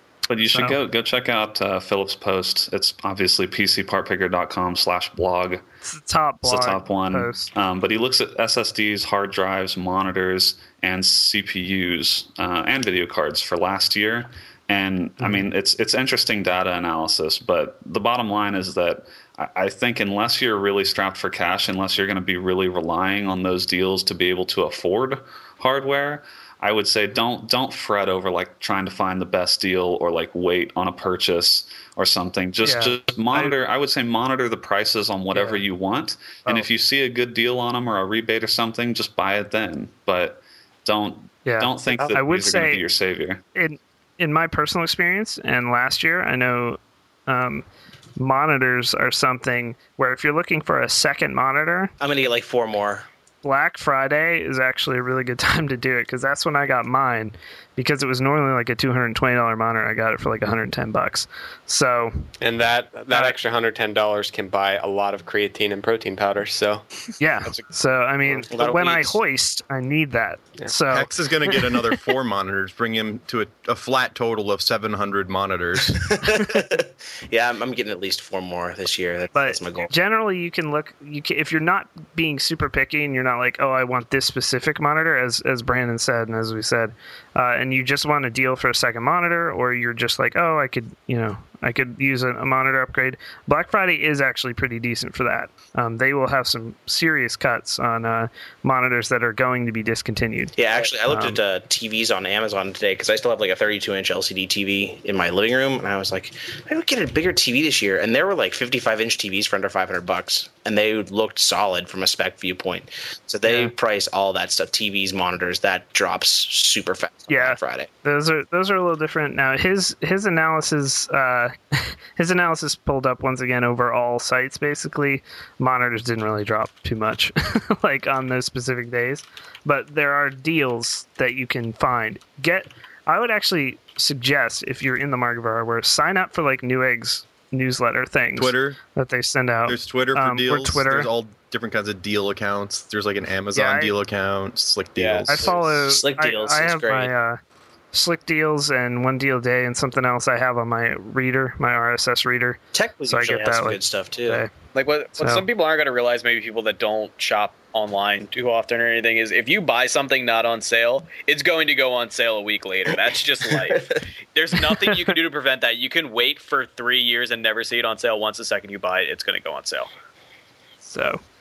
But you should So- go go check out uh, Philip's post. It's obviously pcpartpicker.com slash blog. It's the top It's blog the top one. post. Um, but he looks at SSDs, hard drives, monitors, and CPUs uh, and video cards for last year. And Mm-hmm. I mean, it's it's interesting data analysis. But the bottom line is that I, I think unless you're really strapped for cash, unless you're going to be really relying on those deals to be able to afford hardware. I would say don't don't fret over like trying to find the best deal or like wait on a purchase or something. Just Yeah. just monitor. I, would say monitor the prices on whatever you want, and Oh. if you see a good deal on them or a rebate or something, just buy it then. But don't Yeah. don't think that I would these are going say- to be your savior. in in my personal experience and last year i know um, monitors are something where if you're looking for a second monitor I'm gonna get like four more. black friday is actually a really good time to do it because that's when i got mine because it was normally like a $220 monitor i got it for like 110 bucks so And that that Uh, extra hundred ten dollars can buy a lot of creatine and protein powder. So yeah so i mean a lot of when i weeks. hoist i need that so Hex is going to get another four monitors, bring him to a, a flat total of 700 monitors. yeah, I'm, I'm getting at least four more this year. That- but that's my goal. generally you can look you can, if you're not being super picky and you're not not like, oh, I want this specific monitor, as as Brandon said and as we said, uh, and you just want a deal for a second monitor, or you're just like, oh, I could, you know, I could use a, a monitor upgrade. Black Friday is actually pretty decent for that. Um, they will have some serious cuts on uh, monitors that are going to be discontinued. Yeah, actually, I Um, looked at uh, TVs on Amazon today because I still have like a 32 inch LCD TV in my living room, and I was like, I would get a bigger TV this year. And there were like 55 inch TVs for under 500 bucks, and they looked solid from a spec viewpoint. So they price all that stuff, TVs, monitors, that drops super fast. on Yeah. Black Friday. those are those are a little different now his his analysis uh his analysis pulled up once again over all sites basically monitors didn't really drop too much like on those specific days but there are deals that you can find get i would actually suggest if you're in the market for hardware sign up for like neweggs newsletter things Twitter. that they send out There's Twitter for Um, or deals. Twitter. There's all different kinds of deal accounts. There's like an Amazon Yeah, I- deal account, Slick Yeah. Deals. I follow Slick I- Deals I, is have great. my uh, slick deals and one deal a day and something else I have on my reader, my RSS reader. Tech was So I usually get has that, some like, good stuff too. Okay. Like what, what So- some people aren't going to realize, maybe people that don't shop online too often or anything, is if you buy something not on sale, it's going to go on sale a week later. That's just life. There's nothing you can do to prevent that. You can wait for three years and never see it on sale. Once the second you buy it, it's going to go on sale. So,